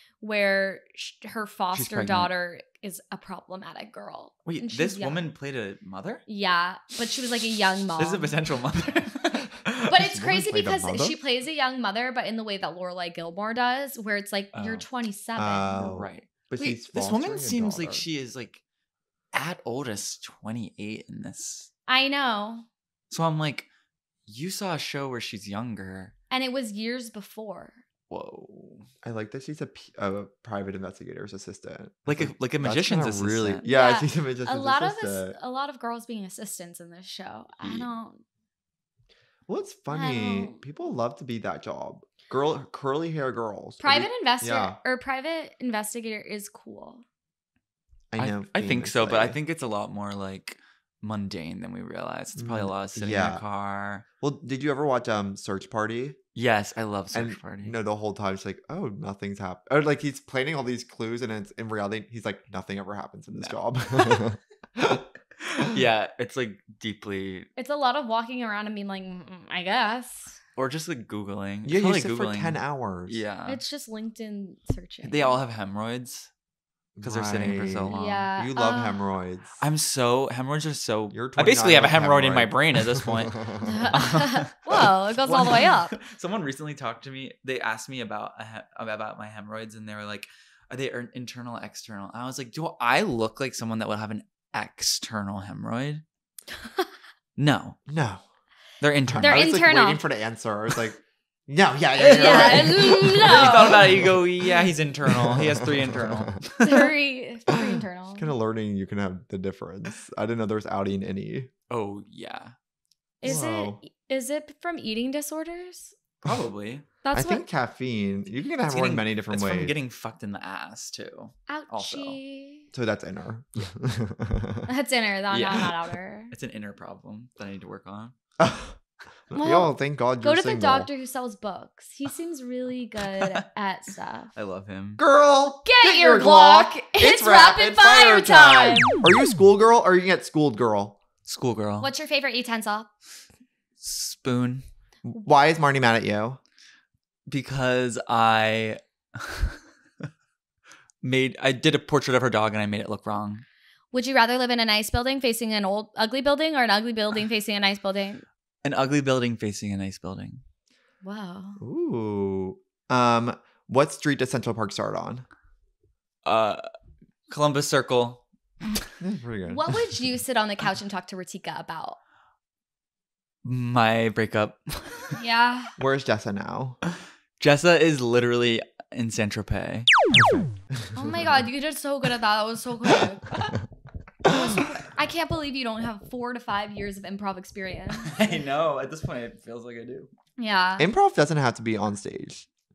where sh- her foster daughter is a problematic girl. Wait, this young. woman played a mother? Yeah, but she was like a young mom. This is a potential mother. But it's crazy because she plays a young mother, but in the way that Lorelai Gilmore does, where it's like you're Oh. 27. Oh. right. But Wait, she's this woman a seems like she is like at oldest 28 in this. I know, So I'm like, you saw a show where she's younger. and it was years before. Whoa. I like that she's a, a private investigator's assistant. Like a That's like a magician's assistant. Really, yeah, Yeah, she's a magician's a lot of assistant. us, a lot of girls being assistants in this show. I don't. Well, it's funny. don't- People love to be that job. Girl, curly hair girls. Private investor yeah. or private investigator is cool. I know. I, think so, but I think it's a lot more like mundane than we realize. It's probably a Mm, lot of sitting in a car. Well, did you ever watch um Search Party? Yes, I love Search and Party. no, the whole time she's like, "Oh, nothing's happened." Or like he's planning all these clues, and it's in reality, he's like, "Nothing ever happens in this No. job." yeah, it's like deeply, It's a lot of walking around and being like, "Mm, I guess. Or just like googling. Yeah, you probably sit for ten hours. Yeah, It's just LinkedIn searching. they all have hemorrhoids. 'Cause they're sitting for so long. Yeah. You love uh, hemorrhoids. I'm so hemorrhoids are so. You're I basically have a with hemorrhoid in my brain at this point. Whoa, it goes all the way up. Someone recently talked to me. They asked me about a he- about my hemorrhoids, and they were like, "Are they er- internal, or external?" I was like, "Do I look like someone that would have an external hemorrhoid?" No, no, they're internal. They're I was like internal. waiting for the answer. I was like, No, yeah, yeah, you're Yeah, right. no. You thought about it, you go, yeah, he's internal. He has three internal. Three, three internal. kind of learning you can have the difference. I didn't know there was outie in any. Oh yeah, Is Whoa. it is it from eating disorders? probably. That's I what. think caffeine. You can have It's more in many different it's ways. from getting fucked in the ass too. also. Ouchie. so that's inner. That's inner, not, Yeah. not, not outer. It's an inner problem that I need to work on. Well, Yo, thank God Go you're to the doctor who sells books. He seems really good at stuff. I love him. Girl, Get, your Glock. It's, rapid fire time. Are you a schoolgirl or are you get schooled girl? Schoolgirl. What's your favorite utensil? spoon? Why is Marnie mad at you? Because I made I did a portrait of her dog and I made it look wrong. Would you rather live in a nice building facing an old ugly building or an ugly building facing a nice building? An ugly building facing a nice building. Wow. Ooh. Um, what street does Central Park start on? Uh Columbus Circle. That's pretty good. What would you sit on the couch and talk to Radhika about? My breakup. Yeah. Where's Jessa now? Jessa is literally in Saint Tropez. Oh my god, you did so good at that. That was so quick. That was so quick. I can't believe you don't have four to five years of improv experience. I know. At this point, it feels like I do. Yeah. Improv doesn't have to be on stage.